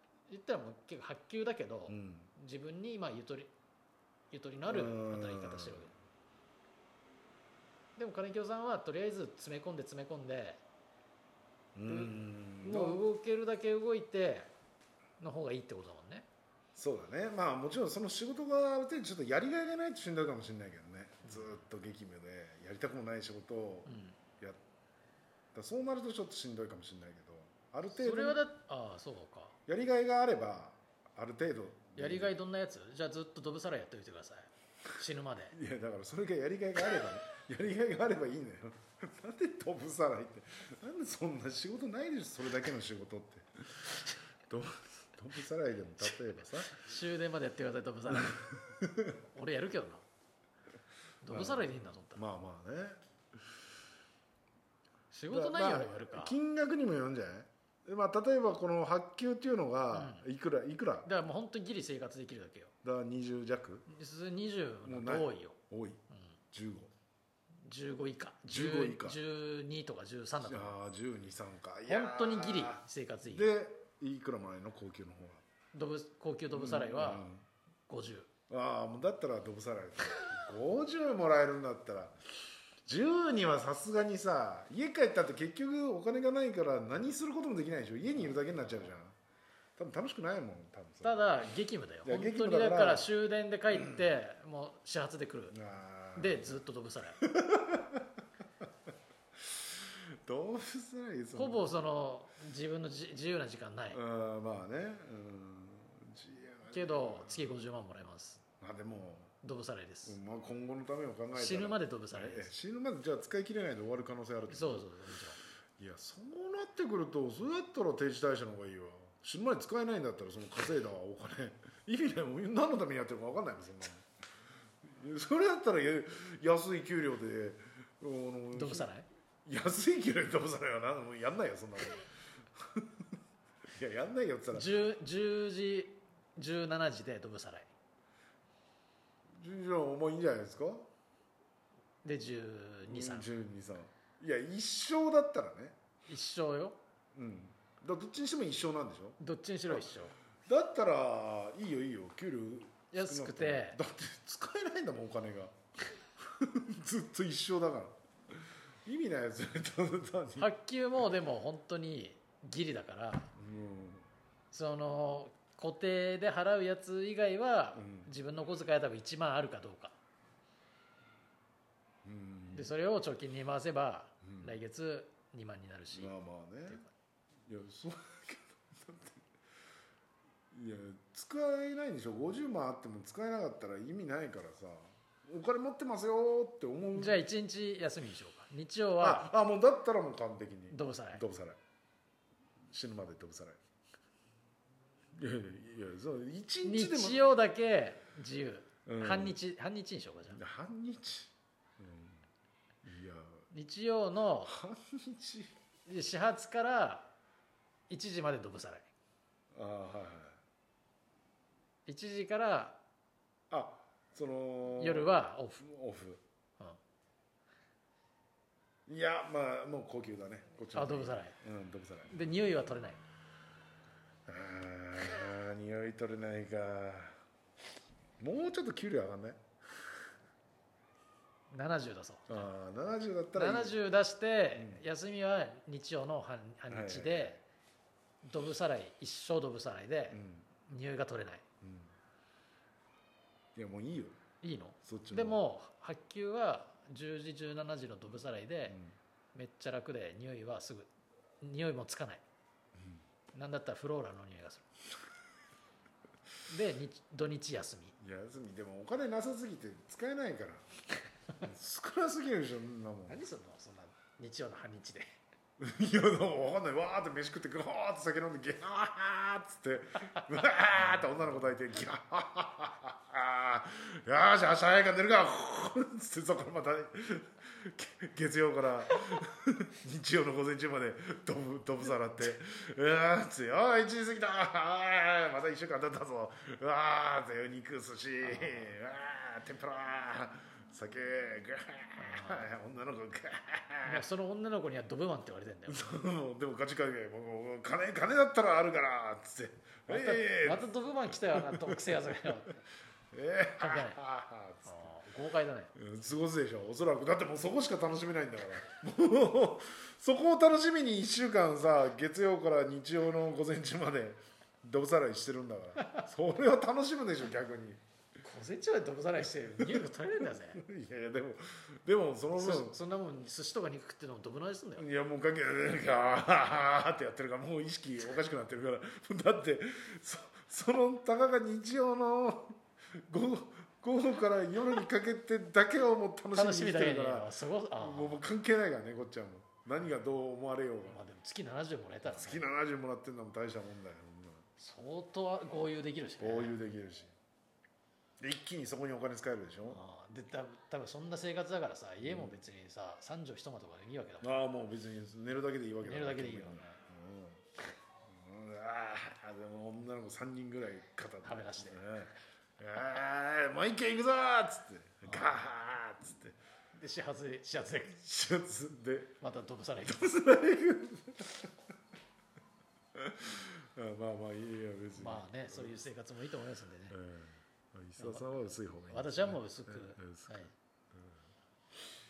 言ったらもう結構発給だけどうん、うん自分にまあゆとりゆとりのあるうん働き方してるわけでも金京さんはとりあえず詰め込んで詰め込んでうんもう動けるだけ動いての方がいいってことだもんねそうだねまあもちろんその仕事がある程度ちょっとやりがいがないとしんどいかもしれないけどねずーっと激務でやりたくもない仕事をうやっだからそうなるとちょっとしんどいかもしれないけどあるん程それは度だああそうかやりがいがあればある程度やりがいどんなやつじゃあずっとドブサラやっておいてください死ぬまでいやだからそれがやりがいがあればね やりがいがあればいいのよ なんで飛ぶさらいってなんでそんな仕事ないでしょそれだけの仕事っ て飛ぶ飛ぶさらいでも例えばさ終電までやってくださいド ブサライ俺やるけどなドブサライでいいんだと思ったまあまあね仕事ないよりまはあやるか、金額にもよるんじゃないでまあ、例えばこの発給っていうのがいくら、いくらだかだからもう本当にギリ生活できるだけよら20弱20もうのないと多いよ、多いうん、 15 15以下15以下12とか13だとああ123かいやー本当にギリ生活いいでいくらもないの高級の方はドブ高級ドブサライは50、うんああもうだったらドブサライだ50もらえるんだったら10にはさすがにさ家帰ったって結局お金がないから何することもできないでしょ家にいるだけになっちゃうじゃん多分楽しくないもん多分それただ激務だよいや本当激務にだだからから終電で帰って、もう始発で来るあーでずっとドブサライドブサラ イそのほぼその自分のじ自由な時間ない、うんまあねうん自由なけど月50万もらえますまあでも、ドブサライです、まあ、今後のためを考えたら死ぬまでドブサライえです死ぬまでじゃあ使い切れないで終わる可能性あるってことそうそうそうもちいやそうなってくるとそれだったら定時退社の方がいいわ死ぬ前に使えないんだったらその稼いだお金意味ないもん何のためにやってるか分かんないもんそんなのそれだったらや安い給料であろのんドブサライ安い給料でどうさないはなもうやんないよそんなのいややんないよって言ったら 10, 10時17時でドブサライじゃあお前いいんじゃないですかで123、 123いや一生だったらね一生ようんだからどっちにしても一生なんでしょどっちにしろ一生だったらいいよいいよ給料安くてだって使えないんだもんお金が ずっと一生だから意味ないやつねただ単に発給もでも本当にギリだからうんその固定で払うやつ以外は、うん自分の小遣いは多分1万あるかどうかうんでそれを貯金に回せば、うん来月2万になるし、まあまあねっていうかいやそうだけどだっていや使えないんでしょ50万あっても使えなかったら意味ないからさお金持ってますよーって思うじゃあ1日休みにしようか日曜はああもうだったらもう完璧にどうさないどぶさない死ぬまでどぶさないいやいやいやそう一日でも日曜だけ自由、うん半日半日にしようかじゃ半あ日、うん、いや日曜の半日始発から1時までどぶさらいああはいはい1時からあその夜はオフ、オフうんいやまあもう高級だねこっちのあどぶさらいうんどぶさないで匂いは取れないあー匂い取れないかもうちょっと給料上がんない70出そうああ70だったらいい70出して、う休みは日曜の半半日はいはいでどぶさらい一生どぶさらいでうん、匂いが取れないうん、いやもういいよいいのそっちのでも発給は10時17時のどぶさらいうんで、めっちゃ楽で匂いはすぐ匂いもつかない、なんだったらフローラの匂いがするで日土日休みいや休みでもお金なさすぎて使えないから少なすぎるでしょそんなもん何すんのそんな日曜の半日で いやでも分かんないわーって飯食ってグワーって酒飲んでギャーっつってうわーって女の子抱いてギャーよーし明日早いから寝るかっつってそこからまたげ月曜から日曜の午前中までドブドブさらってうわーっつって「ああ1時過ぎたあーまた1週間経ったぞうわーって肉寿司うわー天ぷら酒グワー女の子グワーもうその女の子にはドブマンって言われてんだよもうでもガチ会で僕僕金金だったらあるからっつって「また,、ええまたドブマン来たよな特性やつ がよええ関係ないはあはああー豪快だねうんすごいでしょおそらくだってもうそこしか楽しめないんだからもうそこを楽しみに1週間さ月曜から日曜の午前中までどぶさらいしてるんだからそれは楽しむでしょ逆に小銭町でドブさらいして匂いが取れるんだぜいやいやでもでもその分 そそんなもん寿司とか肉食ってのもドブの味すんだよいやもう関係ないガーってやってるからもう意識おかしくなってるからだってそそのたかが日曜の午後午後から夜にかけてだけをもう楽楽ししみにみしてだけるにからすごあーもうもう関係ないからねこっちはもう何がどう思われようがまあでも月70もらえたら、ね、月70もらってんのも大したもんだよ相当豪遊できるし、ね、こういうできるしで一気にそこにお金使えるでしょああでた多分そんな生活だからさ家も別にさ、三畳一間とかでいいわけだもああもう別に寝るだけでいいわけんだ寝るだけでいいよねうんうんああでも女の子3人ぐらい肩はめ出してねああもう一軒行くぞーっつってガーッつってで始発で始発でシャツでまた飛ぶされるあまあまあいいや別にまあねそういう生活もいいと思いますんでね、うん石田さんは薄い方がいいですね私はもう薄く、うん薄くはい、